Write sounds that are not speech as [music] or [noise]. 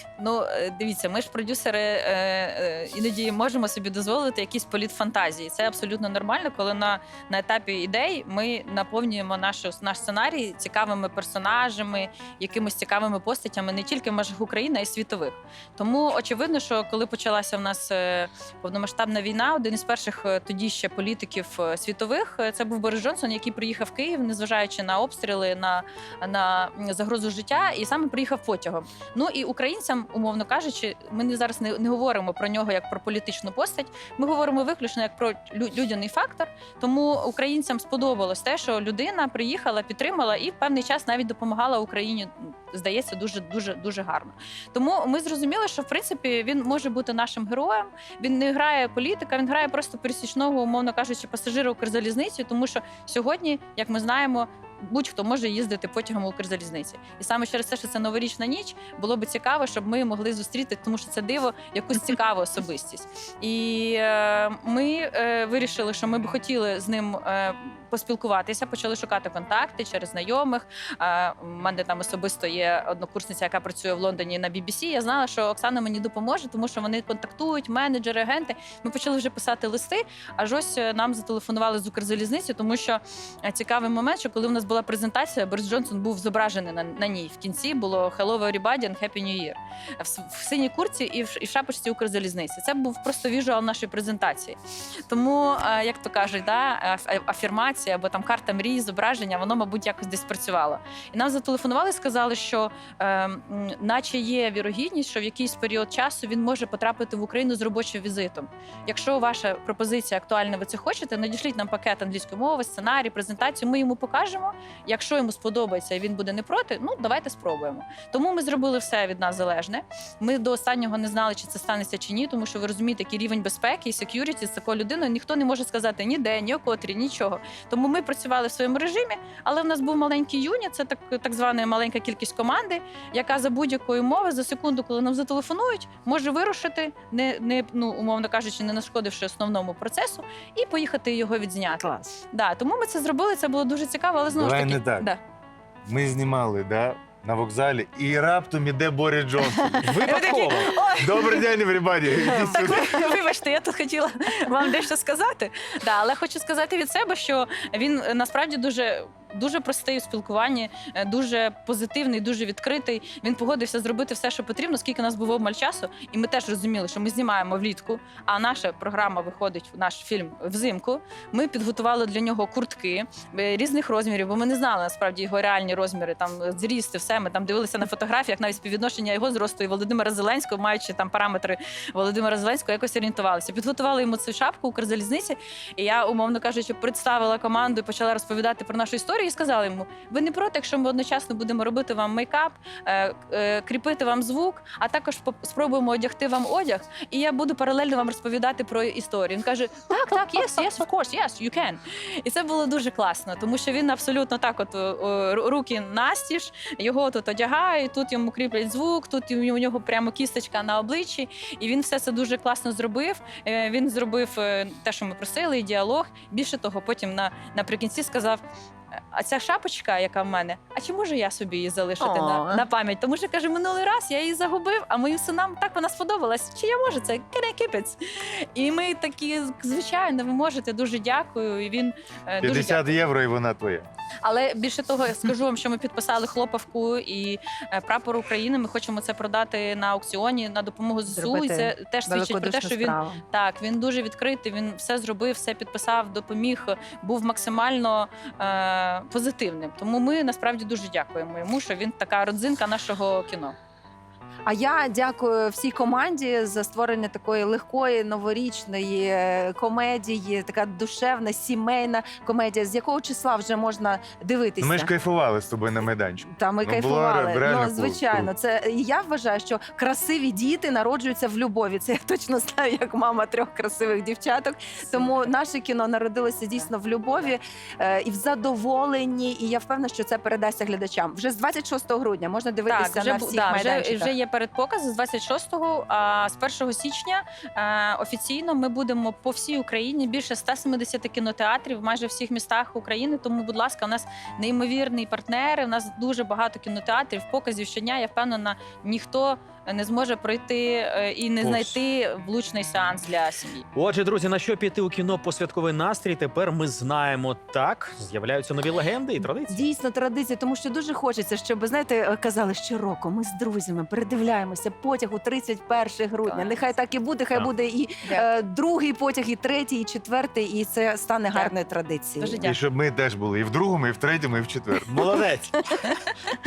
Ну, е, дивіться, ми ж продюсери е, е, іноді можемо собі дозволити якийсь політ фантазії. Це абсолютно нормально, коли на, на етапі ідей ми наповнюємо нашу, наш сценарій цікавими персонажами, якимись цікавими постатями не тільки в межах України, а й світових. Тому очевидно, що коли почалася в нас е, повномасштабна війна, один із перших е, тоді ще політиків е, світових це був Борис Джонсон, який приїхав в Київ, незважаючи на обстріли, на, на загрозу життя, і саме приїхав потягом. Ну і українцям, умовно кажучи, ми не зараз не, не говоримо про нього як про політичну постать. Ми говоримо виключно як про лю- людяний фактор. Тому українцям сподобалось те, що людина приїхала, підтримала і в певний час навіть допомагала Україні. Здається, дуже дуже дуже гарно. Тому ми зрозуміли, що в принципі він може бути нашим героєм. Він не грає політика, він грає просто пересічного, умовно кажучи, пасажира Укрзалізниці, тому що сьогодні, як ми знаємо. Будь-хто може їздити потягом Укрзалізниці, і саме через те, що це новорічна ніч, було би цікаво, щоб ми могли зустріти, тому що це диво, якусь цікаву особистість. І е, ми е, вирішили, що ми б хотіли з ним е, поспілкуватися, почали шукати контакти через знайомих. У мене там особисто є однокурсниця, яка працює в Лондоні на BBC. Я знала, що Оксана мені допоможе, тому що вони контактують, менеджери, агенти. Ми почали вже писати листи. Аж ось е, нам зателефонували з Укрзалізниці, тому що е, цікавий момент, що коли у нас була презентація, Борис Джонсон був зображений на, на ній. В кінці було Hello everybody and Happy New Year. В, в синій курці і в, і в шапочці Укрзалізниці. Це був просто віжуал нашої презентації. Тому, е, як то кажуть, да, аф- афірмація або там карта мрії, зображення, воно, мабуть, якось десь працювало. І нам зателефонували, сказали, що е, наче є вірогідність, що в якийсь період часу він може потрапити в Україну з робочим візитом. Якщо ваша пропозиція актуальна, ви це хочете, надішліть нам пакет англійської мови, сценарій, презентацію. Ми йому покажемо. Якщо йому сподобається і він буде не проти, ну давайте спробуємо. Тому ми зробили все від нас залежне. Ми до останнього не знали, чи це станеться чи ні, тому що ви розумієте, який рівень безпеки і секюріті з такою людиною ніхто не може сказати ніде, ні о котрі, нічого. Тому ми працювали в своєму режимі, але в нас був маленький юніт, це так, так звана маленька кількість команди, яка за будь-якої мови за секунду, коли нам зателефонують, може вирушити, не, не ну умовно кажучи, не нашкодивши основному процесу, і поїхати його відзняти. Клас. Да, тому ми це зробили. Це було дуже цікаво, але знову Давай ж таки не так. Да. Ми знімали, да, на вокзалі, і раптом іде Борі Джонсон. [laughs] Випадково. Добрий день, everybody. Ідіть сюди. вибачте, я тут хотіла вам дещо сказати. Да, але хочу сказати від себе, що він е, насправді дуже. Дуже простий у спілкуванні, е, дуже позитивний, дуже відкритий. Він погодився зробити все, що потрібно, скільки у нас було обмаль часу. І ми теж розуміли, що ми знімаємо влітку, а наша програма виходить наш фільм взимку. Ми підготували для нього куртки е, різних розмірів, бо ми не знали насправді його реальні розміри, там зрісти, все. Ми там дивилися на фотографіях, навіть співвідношення його зросту і Володимира Зеленського, маючи там параметри Володимира Зеленського, якось орієнтувалися. Підготували йому цю шапку Укрзалізниці. І я, умовно кажучи, представила команду і почала розповідати про нашу історію. І сказала йому: ви не проти, якщо ми одночасно будемо робити вам мейкап, е, е, кріпити вам звук, а також спробуємо одягти вам одяг. І я буду паралельно вам розповідати про історію. Він каже: Так, так, yes, yes, of course, yes, you can. І це було дуже класно, тому що він абсолютно так, от руки настіж, його тут одягають, тут йому кріплять звук, тут у нього прямо кісточка на обличчі. І він все це дуже класно зробив. Е, Він зробив те, що ми просили, і діалог. Більше того, потім на наприкінці сказав. А ця шапочка, яка в мене, а чи можу я собі її залишити на, на пам'ять? Тому що каже, минулий раз я її загубив, а моїм синам так вона сподобалась. Чи я можу це? Can I keep it? І ми такі, звичайно, ви можете. Дуже дякую. І він е, дуже 50 євро, і вона твоя. але більше того, я скажу вам, що ми підписали хлопавку і е, прапор України. Ми хочемо це продати на аукціоні на допомогу ЗСУ. І це теж свідчить про те, що він справу. так він дуже відкритий. Він все зробив, все підписав, допоміг, був максимально е, позитивним. Тому ми насправді дуже дякуємо йому, що він така родзинка нашого кіно. А я дякую всій команді за створення такої легкої новорічної е, комедії, така душевна, сімейна комедія. З якого числа вже можна дивитися? Ми ж кайфували з тобою на майданчику. Та ми Ну, кайфували. було реально ну, круто. звичайно, це і я вважаю, що красиві діти народжуються в любові. Це я точно знаю, як мама трьох красивих дівчаток. Тому наше кіно народилося дійсно в любові е, і в задоволенні. І я впевнена, що це передасться глядачам. Вже з 26 грудня можна дивитися Так, вже, на всіх да, вже, вже є передпоказ з 26-го, а з 1 січня офіційно ми будемо по всій Україні більше 170 кінотеатрів майже всіх містах України. Тому, будь ласка, у нас неймовірні партнери. У нас дуже багато кінотеатрів, показів щодня. Я впевнена, ніхто не зможе пройти е, і не Повз. знайти влучний сеанс для сім'ї. Отже, друзі, на що піти у кіно по святковий настрій? Тепер ми знаємо так. З'являються нові легенди і традиції. Дійсно, традиція, тому що дуже хочеться, щоб знаєте, е, казали щороку. Ми з друзями передивляємося потяг у 31 грудня. Клас. Нехай так і буде. Хай Так. буде і е, другий потяг, і третій, і четвертий, і це стане гарною традицією. Дуже І Дякую. щоб ми теж були і в другому, і в третьому, і в четвертому. [laughs] Молодець.